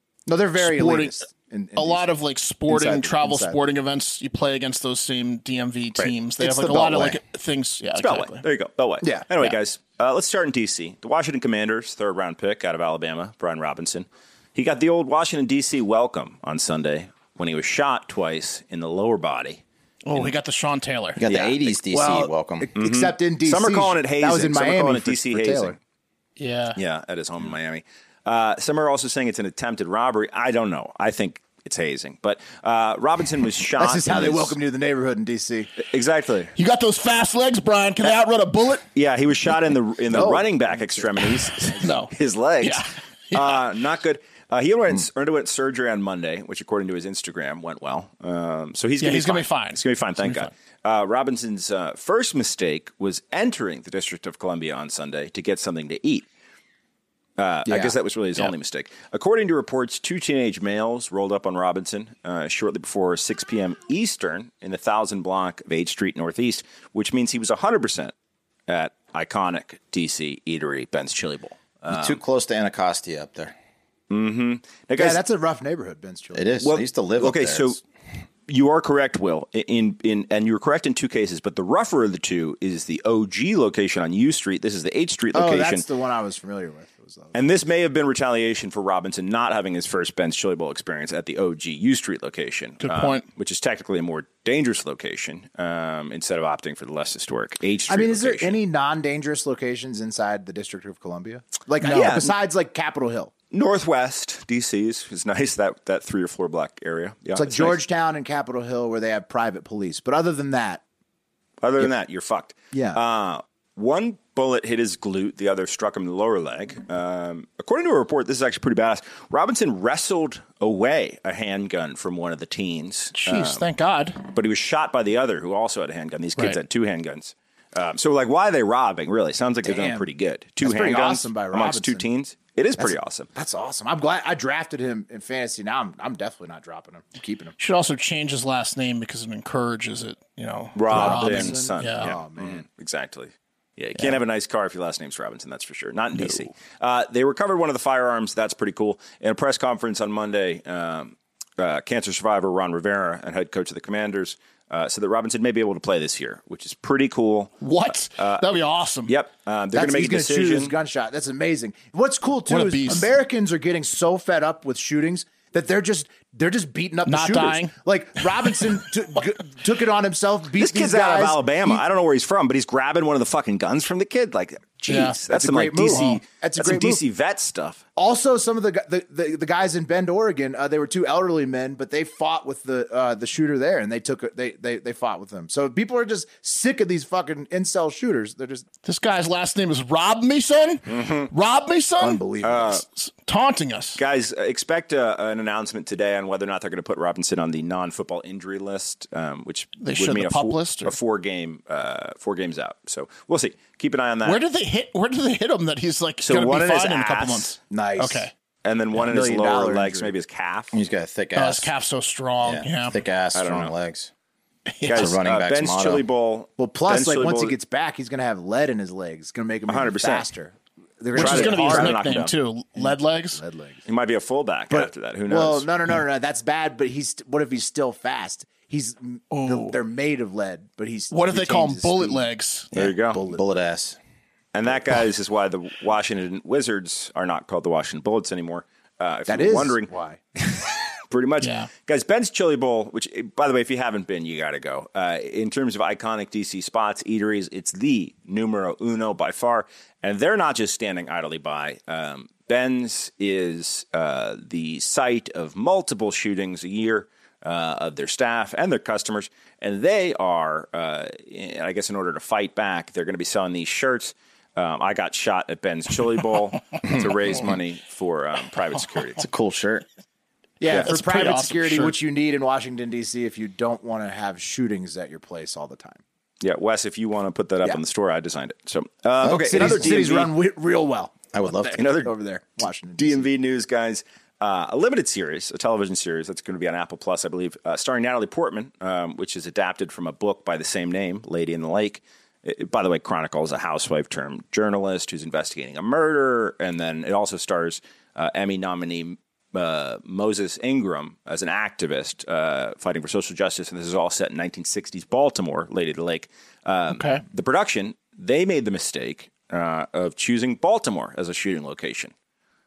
No, they're very Sporting- elitist. in- in a lot DC. of like sporting Inside- travel inside. sporting events. You play against those same DMV teams. They It's have like the a lot of Beltway. like things. Yeah, It's Beltway. exactly. There you go. Beltway. Yeah. Anyway, Yeah. guys, uh, let's start in D.C. The Washington Commanders, third round pick out of Alabama, Brian Robinson. He got the old Washington D.C. welcome on Sunday when he was shot twice in the lower body. Oh, we got the Sean Taylor. You got Yeah. the '80s DC. welcome. e- Except in DC. Some are calling it hazing. That was in Some Miami are calling it for- DC for hazing. Taylor. Yeah. Yeah, at his home in Miami. Uh, some are also saying it's an attempted robbery. I don't know. I think it's hazing. But uh, Robinson was shot. That's just how in they his- welcome you to the neighborhood in DC. Exactly. You got those fast legs, Brian. Can they outrun a bullet? Yeah, he was shot in the in the running back extremities. No. his legs. Yeah. Uh, not good. Uh, he underwent, underwent surgery on Monday, which, according to his Instagram, went well. Um, so he's Yeah, gonna he's be gonna be fine. He's gonna be fine. Thank gonna God. be Uh, Robinson's uh, first mistake was entering the District of Columbia on Sunday to get something to eat. I guess that was really his only mistake. According to reports, two teenage males rolled up on Robinson uh, shortly before 6 p.m. Eastern in the 1000 block of 8th Street Northeast, which means he was 100% at iconic DC eatery Ben's Chili Bowl. Too close to Anacostia up there. Now, Yeah, guys, that's a rough neighborhood, Ben's Chili. It is. I used to live. Okay, up there. so It's- you are correct, Will. In in and you're correct in two cases, but the rougher of the two is the OG location on U Street. This is the 8th Street Oh, location. that's the one I was familiar with. It was the- And this may have been retaliation for Robinson not having his first Ben's Chili Bowl experience at the OG U Street location. Good uh, point. which is technically a more dangerous location um, instead of opting for the less historic H Street. I mean, is there location. any non-dangerous locations inside the District of Columbia? Like, Yeah. besides like Capitol Hill, Northwest DC is, is nice that that three or four block area. Yeah, it's like nice. Georgetown and Capitol Hill where they have private police. But other than that, Other than that, you're fucked. Yeah. Uh, one bullet hit his glute, the other struck him in the lower leg. Um, according to a report, this is actually pretty badass. Robinson wrestled away a handgun from one of the teens. Jeez, thank God. but he was shot by the other who also had a handgun. These kids Right. had two handguns. Um, so, like, why are they robbing? Really, sounds like they're doing Damn. pretty good. Two That's pretty handguns awesome by amongst two Robinson. teens. It is pretty awesome. that's awesome. I'm glad I drafted him in fantasy. Now I'm I'm definitely not dropping him. I'm keeping him. Should also change his last name because it encourages it. You know, Robinson, son. Yeah. Oh man, exactly. Yeah, you can't have a nice car if your last name's Robinson. That's for sure. Not in DC. Uh, they recovered one of the firearms. That's pretty cool. In a press conference on Monday, um, uh, cancer survivor Ron Rivera and head coach of the Commanders uh, said that Robinson may be able to play this year, which is pretty cool. What? Uh, That'd be awesome. Yep, um, they're going That's- to make a he's gonna shoot decision. his gunshot. That's amazing. What's cool too What a is beast. Americans are getting so fed up with shootings that they're just they're just beating up Not the shooters. dying. Like Robinson t- g- took it on himself. Beat This these kid's out of guys. Alabama. He- I don't know where he's from, but he's grabbing one of the fucking guns from the kid. Like, jeez, Yeah, that's, that's a some like great move. DC. That's a some great move. DC vet stuff. Also, some of the gu- the, the, the guys in Bend, Oregon, uh, they were two elderly men, but they fought with the uh, the shooter there, and they took they they they fought with them. So people are just sick of these fucking incel shooters. They're just This guy's last name is Rob Me Son. Mm-hmm. Rob Me Son. unbelievable. S- s- taunting us. Guys, expect uh an announcement today on whether or not they're going to put Robinson on the non-football injury list, um, which They would should, mean the a, pup four, list, or- a four game, uh, four games out. So we'll see. Keep an eye on that. Where did they hit? Where did they hit him that he's like so going to one be in his fine in a couple ass, months? nice. Okay, and then one in his Million lower dollar legs, injury. maybe his calf. He's got a thick oh, ass. his calf's so strong. Yeah. Yeah, Thick ass, strong know. legs. Guys, a running uh, back's Ben's motto. Chili Bowl. Well, plus, Ben's like Chili once he Bowl- gets back, he's gonna have lead in his legs. It's gonna make him 100 100%. faster. They're which try is Try going to be his hard to knock nickname too. Lead legs. lead legs. he might be a fullback after that. Who Well, knows? no, no, no, no, no. That's bad. But he's what if he's still fast? He's the, they're made of lead, but he's Oh. What if they call retains him his bullet speed. legs? there you go. Bullet, ass. And that, guys, is why the Washington Wizards are not called the Washington Bullets anymore. Uh, if That you're is wondering, why. pretty much. Yeah. Guys, Ben's Chili Bowl, which, eh, by the way, if you haven't been, you got to go. Uh, in terms of iconic DC spots, eateries, it's the numero uno by far. And they're not just standing idly by. Um, Ben's is uh, the site of multiple shootings a year. Uh, of their staff and their customers, and they are, uh, eh, I guess, in order to fight back, they're going to be selling these shirts. Um, I got shot at Ben's Chili Bowl to raise money for um, private security. It's a cool shirt. Yeah, for that's pretty private awesome, security, sure. which you need in Washington D.C. if you don't want to have shootings at your place all the time. Yeah, Wes, if you want to put that up Yeah. Oh, on the store, I designed it. So, uh, okay, cities, another cities DMV run w- real well. I would love to. Another- over there, Washington. DMV news, guys. Uh, a limited series, a television series that's going to be on Apple Plus, I believe, uh, starring Natalie Portman, um, which is adapted from a book by the same name, Lady in the Lake. It, it- by the way, chronicles a housewife term journalist who's investigating a murder, and then it also stars uh, Emmy nominee uh, Moses Ingram as an activist uh, fighting for social justice, and this is all set in 1960s Baltimore, Lady of the Lake. Um, Okay. The production they made the mistake uh, of choosing Baltimore as a shooting location